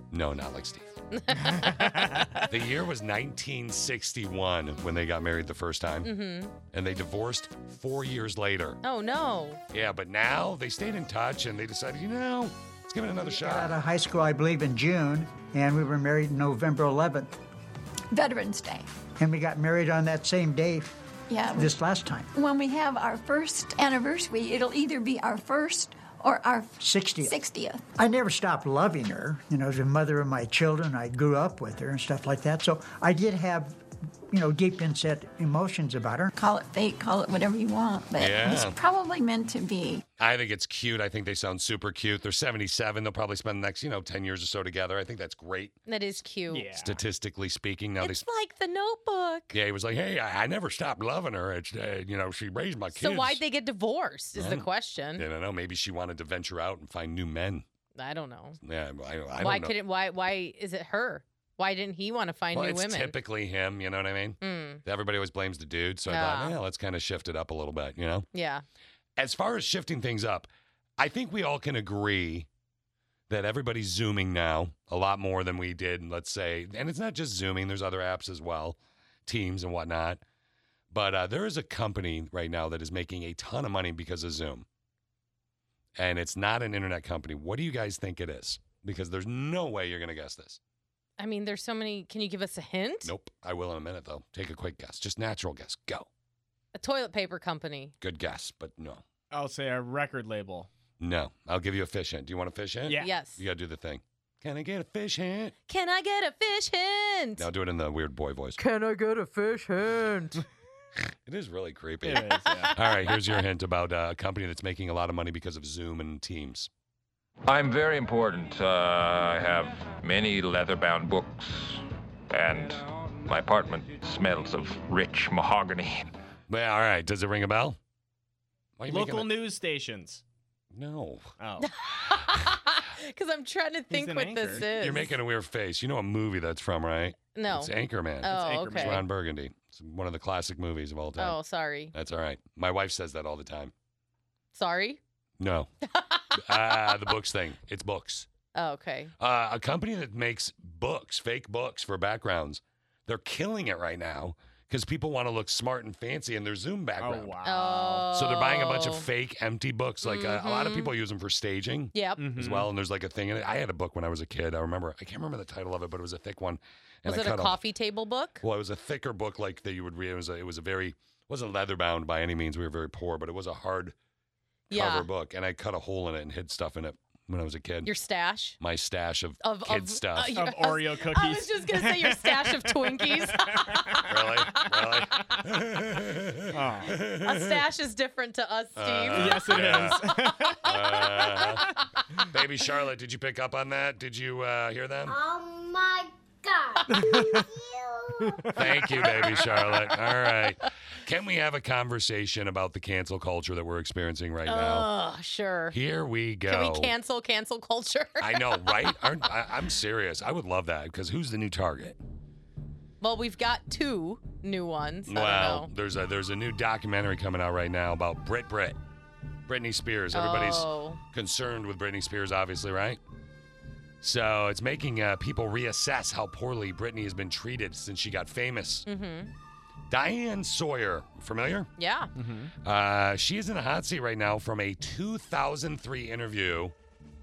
No, not like Steve. the year was 1961 when they got married the first time, Mm-hmm. and they divorced four years later. Oh no. Yeah, but now they stayed in touch and they decided, you know, let's give it another shot. Out of high school, I believe, in June, and we were married November 11th. Veterans Day. And we got married on that same day Yeah. this last time. when we have our first anniversary, it'll either be our first or our 60th. 60th. I never stopped loving her. You know, as the mother of my children, I grew up with her and stuff like that. So I did have, you know, deep inset emotions about her. Call it fate, call it whatever you want, but it's Yeah. probably meant to be. I think it's cute. I think they sound super cute. They're 77. They'll probably spend the next, you know, 10 years or so together. I think that's great, That is cute. Yeah. statistically speaking. Now they. It's like the notebook. Yeah, he was like, "Hey, I, I never stopped loving her. It's, uh, you know, she raised my kids." Oh. So why'd they get divorced is I the don't- question. I don't know. Maybe she wanted to venture out and find new men. I don't know. Yeah, I, I why don't know. couldn't why why is it her? Why didn't he want to find well, new it's women? typically him. You know what I mean? Mm. Everybody always blames the dude. So I thought, Yeah. yeah, let's kind of shift it up a little bit. You know, Yeah. as far as shifting things up, I think we all can agree that everybody's zooming now a lot more than we did. Let's say, and it's not just zooming. There's other apps as well, Teams and whatnot. But uh, there is a company right now that is making a ton of money because of Zoom. And it's not an internet company. What do you guys think it is? Because there's no way you're going to guess this. I mean, there's so many. Can you give us a hint? Nope. I will in a minute, though. Take a quick guess. Just natural guess. Go. A toilet paper company. Good guess, but no. I'll say a record label. No, I'll give you a fish hint. Do you want a fish hint? Yeah. Yes. You got to do the thing. Can I get a fish hint? Can I get a fish hint? Now do it in the weird boy voice. Can I get a fish hint? It is really creepy. It is, yeah. All right, here's your hint about uh, a company that's making a lot of money because of Zoom and Teams. I'm very important. Uh, I have many leather bound books, and my apartment smells of rich mahogany. Well, all right, does it ring a bell? Why are you making Local a- news stations. No. Oh. Because I'm trying to think an what this anchor. is. You're making a weird face. You know a movie that's from, right? No. It's Anchorman. Oh, It's okay. Ron Burgundy. It's one of the classic movies of all time. Oh, sorry. That's all right. My wife says that all the time. Sorry. No. Ah, the books thing. It's books. Oh, okay. Uh, a company that makes books, fake books for backgrounds, they're killing it right now because people want to look smart and fancy in their Zoom background. Oh. Mm-hmm. So they're buying a bunch of fake, empty books. Like uh, a lot of people use them for staging. Yep. As Mhm. well, Mm. and there's like a thing in it. I had a book when I was a kid. I remember. I can't remember the title of it, but it was a thick one. And Was I it a cut off- coffee table book? Well, it was a thicker book, like that you would read. It was a, it was a very wasn't leather bound by any means. We were very poor, but it was a hard Yeah. cover book, and I cut a hole in it and hid stuff in it when I was a kid. Your stash my stash of, of kid of, stuff. uh, your- I was- I was just gonna say your stash of Twinkies. really? Really? a stash is different to us, Steve. Uh, Yes, it yeah. Uh, baby Charlotte, did you pick up on that? Did you uh, hear them? Oh my god. Thank you, baby Charlotte. All right. Can we have a conversation about the cancel culture that we're experiencing right now? Oh, sure. Here we go. Can we cancel cancel culture? I know, right? Aren't, I, I'm serious. I would love that because who's the new target? well, we've got two new ones. I Wow, don't know. there's a there's a new documentary coming out right now about Brit Brit, Britney Spears. Everybody's Oh. concerned with Britney Spears, obviously, right? So it's making uh, people reassess how poorly Britney has been treated since she got famous. Mm-hmm. Diane Sawyer, familiar? Yeah. Uh, she is in the hot seat right now from a 2003 interview